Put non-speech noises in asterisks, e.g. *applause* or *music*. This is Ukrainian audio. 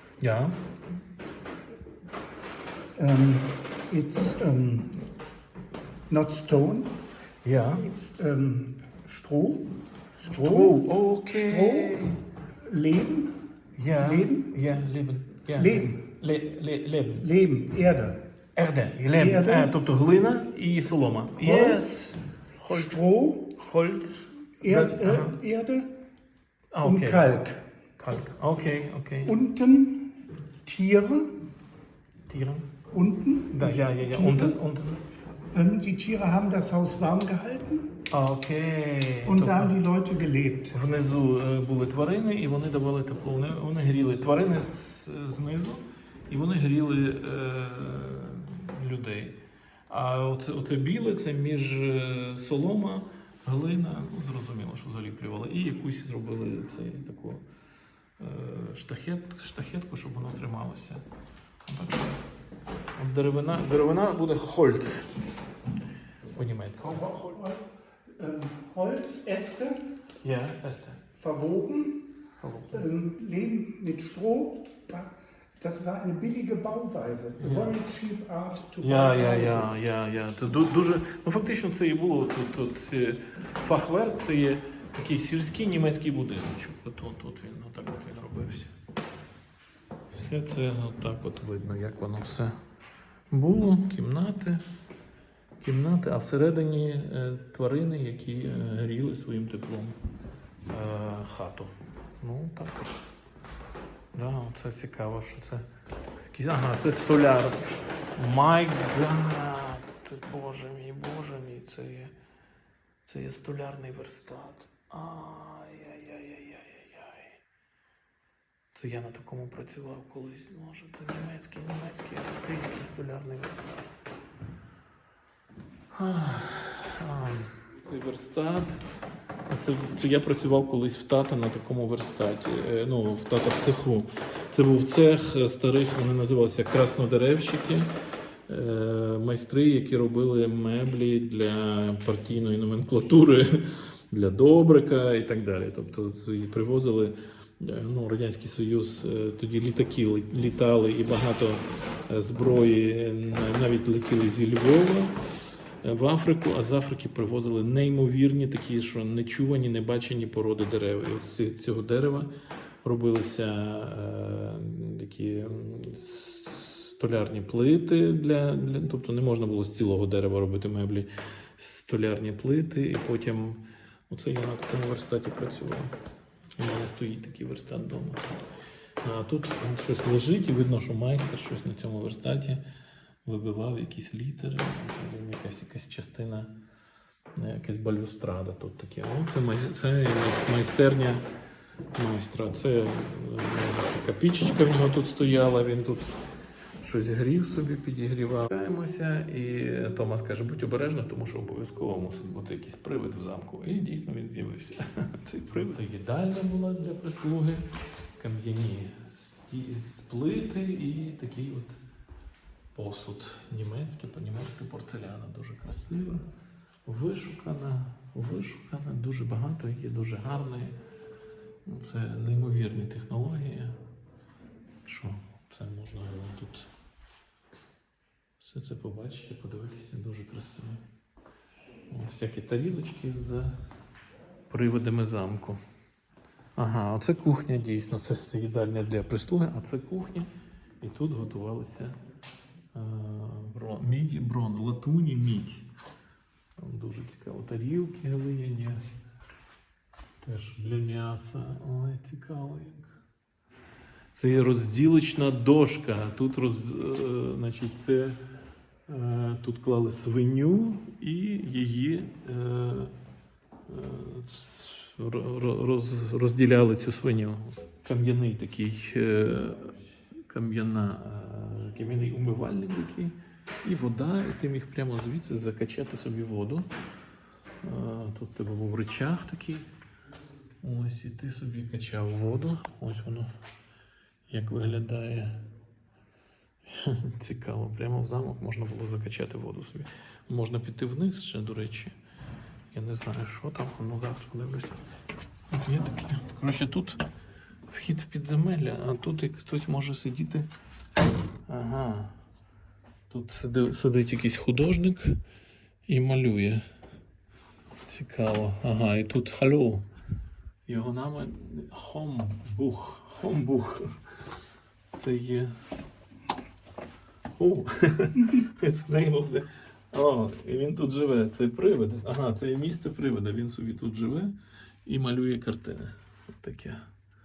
Я. ähm, it's um, not stone, Я. it's um, Stroh, Стру. Окей. Leben, Я. Лeben? Я. Лебен. Я. Лeben. Ле- ле- Лебен. Leben, Erde, Ерде. Лебен. Ерде. Е, тобто глина і солома. Holz, Хольц. Stroh, Хольц. Erd, Да, ага. äh, Erde А, und окей. Kalk. Kalk. Окей, окей. Unten Tiere, Tieren. unten. Da, ja, ja, ja. Tiere. Unten, unten. Ähm, die Tiere haben das Haus warm gehalten Окей. und da haben die Leute gelebt. внизу е, були тварини, і вони давали тепло. Вони, вони гріли тварини з, знизу, і вони гріли е, людей. А оце, оце біле це між е, солома, глина, ну зрозуміло, що заліплювали. І якусь зробили цей таку е, штахет, штахетку, щоб воно трималося. Так що от деревина, деревина буде хольц по-німецьки. Ähm, Holz, Äste, Я, verwoben, ähm, Leben mit Stroh. Das war eine billige Bauweise. A very cheap art to Я, buy я, houses. я, я. Це ду- дуже. Ну фактично це і було тут, тут е, фахверк, це є такий сільський німецький будиночок. От, от, от він, отак от він робився. Все це отак от видно, як воно все було. Кімнати, кімнати, а всередині е, тварини, які е, гріли своїм теплом е, хату. Ну, так. Да, це цікаво, що це. Ага, це столяр. Май гад! Боже мій, боже мій, це є. Це є столярний верстат. Ай-яй-яй-яй-яй-яй. Це я на такому працював колись. Може, це німецький, німецький, австрійський столярний верстат. Цей верстат. Це, це я працював колись в тата на такому верстаті. е, Ну, в тата в цеху. Це був цех старих, вони називалися краснодеревщики. е, Майстри, які робили меблі для партійної номенклатури, для добрика і так далі. Тобто привозили е, ну, Радянський Союз, тоді літаки літали і багато зброї навіть летіли зі Львова в Африку, а з Африки привозили неймовірні такі, що нечувані, небачені породи дерев. І от з цього дерева робилися е, такі столярні плити для, для. Тобто не можна було з цілого дерева робити меблі, столярні плити, і потім. Оце я на такому верстаті працював. У мене стоїть такий верстат вдома. А тут щось лежить, і видно, що майстер щось на цьому верстаті вибивав якісь літери, якась, якась частина, е, якась балюстрада тут таке. Ну, це, май- це майстерня майстра. Це е, така пічечка в нього тут стояла, він тут щось грів собі, підігрівав. І Томас каже, будь обережна, тому що обов'язково мусить бути якийсь привид в замку. І дійсно він з'явився. *laughs* Цей привид. Це їдальня була для прислуги, кам'яні сті- з плити і такий от посуд німецький, по-німецьки порцеляна, дуже красива, вишукана, вишукана, дуже багато, є дуже гарної. Ну, Це неймовірні технології. Що це можна тут все це побачити, подивитися, дуже красиво. Ось всякі тарілочки з приводами замку. Ага, оце кухня дійсно. Це їдальня для прислуги, а це кухня. І тут готувалися мідь, брон, латуні, мідь. Там дуже цікаво. Тарілки глиняні. Теж для м'яса. Ой, цікаво як. Це є розділочна дошка. Тут роз, е, значить, це, е, тут клали свиню і її е, ро- ро- роз, розділяли цю свиню. Кам'яний такий кам'яна, е, кам'яний умивальник такий, і вода, і ти міг прямо звідси закачати собі воду. Е, Тут тебе був речах такий. Ось, і ти собі качав воду. Ось воно як виглядає. *laughs* Цікаво, прямо в замок можна було закачати воду собі. Можна піти вниз ще, до речі. Я не знаю, що там, ну завтра подивлюся. Є таке. Коротше, тут вхід в підземелля, а тут як хтось може сидіти. Ага. Тут сиди, сидить якийсь художник і малює. Цікаво. Ага, і тут халю. Його нами Хомбух. Хомбух. Це є. О, it's name of the... О, і він тут живе. Це привид. Ага, це є місце привида. Він собі тут живе і малює картини. Таке.